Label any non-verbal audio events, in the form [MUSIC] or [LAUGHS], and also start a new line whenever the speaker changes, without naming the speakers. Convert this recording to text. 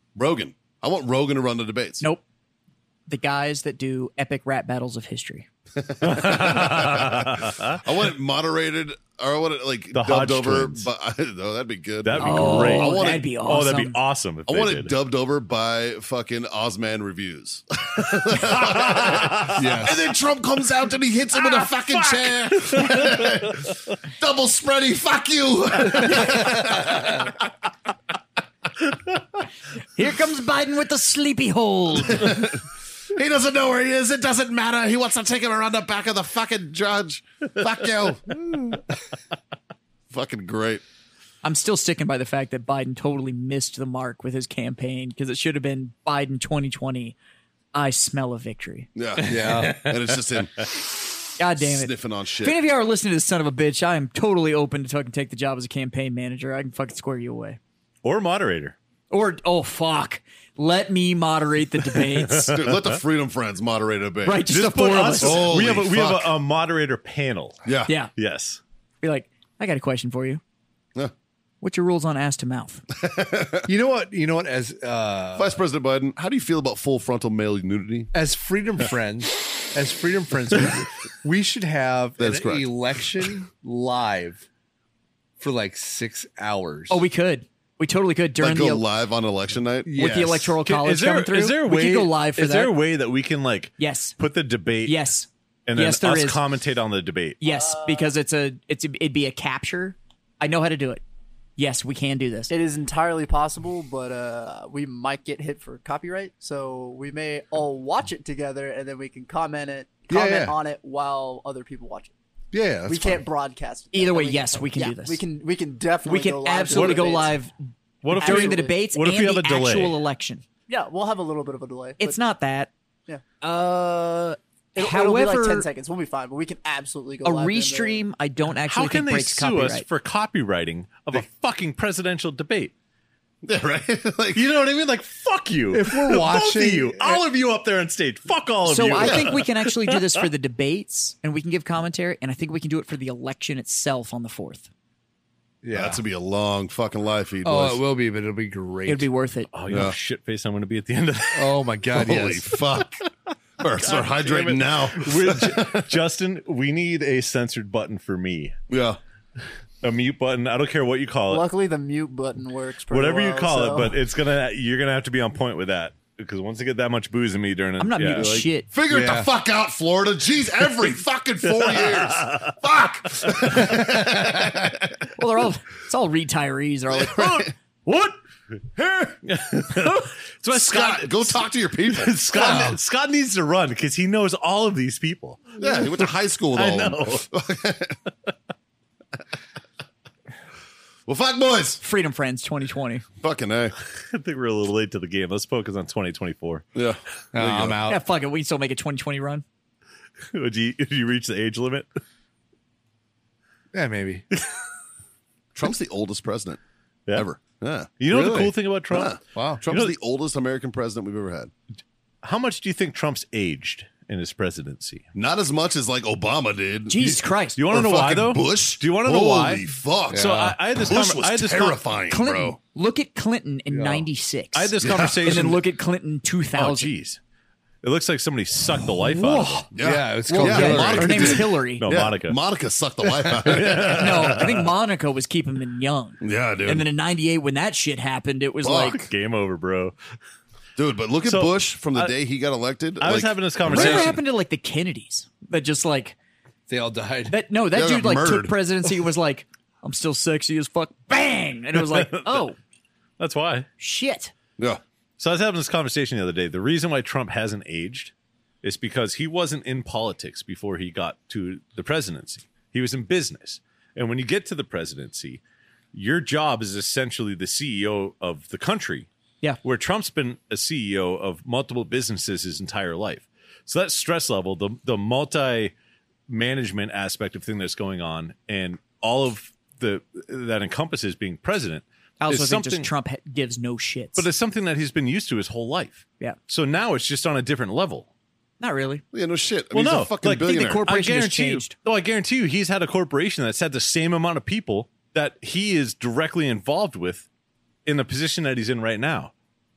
Rogan. I want Rogan to run the debates.
Nope. The guys that do epic rap battles of history.
I want it moderated, or I want it like
The
dubbed
Hodge
over.
twins.
But [LAUGHS] oh, that'd be good.
That'd be
Oh,
great.
I want
that'd
it-
be
Oh,
awesome.
that'd be awesome. If
I
they
want
did.
it dubbed over by fucking Ozman reviews. [LAUGHS]
Yes.
And then Trump comes out and he hits him with a fucking chair. [LAUGHS] Double spready, fuck you. [LAUGHS]
Here comes Biden with the sleepy hold.
He doesn't know where he is. It doesn't matter. He wants to take him around the back of the fucking judge. Fuck you. [LAUGHS] fucking great.
I'm still sticking by the fact that Biden totally missed the mark with his campaign because it should have been Biden 2020. I smell a victory.
Yeah.
Yeah.
And it's just him
God damn it.
sniffing on
If any
shit.
of you are listening to this son of a bitch, I am totally open to fucking take the job as a campaign manager. I can fucking square you away.
or moderator.
Or, oh, fuck. Let me moderate the
[LAUGHS]
debates.
Dude, let the Freedom Friends moderate a bit.
right? Just the
Just
four
put
of
us.
us.
Holy
We have a, we have
fuck.
a, a moderator panel.
Yeah.
Yeah.
Yes.
Be like, I got a question for you.
Yeah.
What's your rules on ass to mouth?
You know what? You know what? As uh,
Vice President Biden, how do you feel about full frontal male nudity?
[LAUGHS]
as freedom friends, as freedom friends, we, we should have
That is
an
correct.
election live for like six hours.
Oh, we could. We totally could during
Like go
the
live on election night?
with the
Yes.
electoral
Can-
college
is there,
coming through.
is there a
we
way?
could go live for
is
that.
there a way that we can like
yes.
put the debate?
Yes.
And then
Yes, there
us
is.
commentate on the debate.
Yes,
Uh,
because it's a it's a, it'd be a capture. I know how to do it. Yes, we can do this.
It is entirely possible, but uh, we might get hit for copyright, so we may all watch it together, and then we can comment it,
Yeah,
comment
yeah.
on it while other people watch it.
yeah, yeah, that's
we
fine.
can't broadcast. it.
Either
That
way, yes, we can
yeah,
do this.
We can. We can definitely.
we can
go live
absolutely
during
go
debates.
live
What if
during
we,
the debates
What if
and
we have
the
a delay?
actual election.
Yeah, we'll have a little bit of a delay. but
It's not that.
Yeah.
Uh,
It'll,
however,
it'll be like ten seconds. We'll be fine, but we can absolutely go.
a
live during the-
restream I don't actually
How can
think
they
breaks
sue
copyright.
us for copywriting of a fucking presidential debate?
[LAUGHS] Yeah, right? [LAUGHS] like,
You know what I mean? Like, fuck you.
If we're
both
watching-
of you, all of you up there on stage, fuck all of
so
you.
I think [LAUGHS] we can actually do this for
[LAUGHS]
the debates, and we can give commentary, and I think we can do it for the election itself on the fourth.
Yeah.
That's going to be a long fucking live feed,
oh,
boys.
it will be, but it'll be great.
It'd be worth it.
oh, you know, shit face. I'm going to be at the end of [LAUGHS] that.
oh my god!
Holy
yes.
[LAUGHS] fuck. Better start
damn it.
hydrating now.
We're- [LAUGHS] Ju- Justin, we need a censored button for me.
Yeah.
A mute button. I don't care what you call it.
Luckily, the mute button works. pretty
Whatever you
well,
call
so-
it, but it's gonna you're gonna have to be on point with that. Because once I get that much booze in me during it,
I'm not
yeah,
muting
like-
shit.
Figure it
Yeah.
the fuck out, Florida. Jeez, every fucking four years. Fuck.
Well,
[LAUGHS]
they're all it's all retirees. They're all like,
What? [LAUGHS] That's why
Scott,
Scott
go talk to your people.
[LAUGHS] Scott,
Wow.
Scott needs to run because he knows all of these people.
Yeah, he went to high school with all of them. [LAUGHS] Well, fuck, boys.
Freedom Friends 2020.
Fucking A.
I think we're a little late to the game. Let's focus on 2024.
Yeah.
Uh, I'm out.
Yeah, fuck it. We can still make a 2020 run.
[LAUGHS] Would you, would you reach the age limit?
Yeah, maybe.
Trump's the oldest president
Yeah.
ever. Yeah.
You know the
Really?
cool thing about Trump?
Yeah.
Wow.
Trump's
You know-
the oldest American president we've ever had.
How much do you think Trump's aged in his presidency.
Not as much as like Obama did.
Jesus
You-
Christ.
Do you want to
or
know why
fucking
though?
Bush.
Do you want to know why?
Holy fuck.
So I, I had this.
Bush
conver-
was
I had this con-
terrifying,
Clinton.
bro.
Look at Clinton in '96.
I had this
and
conversation.
then look at Clinton
oh
2000.
jeez, it looks like somebody sucked the life out. Of
Whoa.
him.
Yeah, it's called
yeah,
Hillary.
Monica
Her name's
did.
Hillary.
No,
Yeah,
Oh, Monica.
Monica sucked the life out
[LAUGHS]
of it.
No, I think Monica was keeping him young.
Yeah, dude.
And then in '98, when that shit happened, it was
Fuck.
like,
Game over, bro.
dude, but look at
So,
Bush from the
I-
day he got elected.
I was
like,
having this
whatever
conversation.
happened to like the Kennedys? That just like
They all died.
that. No,
Yeah,
that dude
got
like
murdered.
took presidency. and Was like, I'm still sexy as fuck. Bang, and it was like, oh
That's why.
shit.
Yeah.
So I was having this conversation the other day. The reason why Trump hasn't aged is because he wasn't in politics before he got to the presidency. He was in business. And when you get to the presidency, your job is essentially the CEO of the country.
Yeah.
Where Trump's been a CEO of multiple businesses his entire life. So that stress level, the the multi management aspect of thing that's going on and all of the that encompasses being president.
I also
is
think just
something-
Trump ha- gives no shits.
but it's something that he's been used to his whole life.
Yeah.
So now it's just on a different level.
not really.
Yeah, no shit. I
Well,
mean, he's
no,
a fucking
like, think the
billionaire.
corp- Corporation
I
has
guarantee you.
changed.
Oh, I guarantee you, he's had a corporation that's had the same amount of people that he is directly involved with in the position that he's in right now.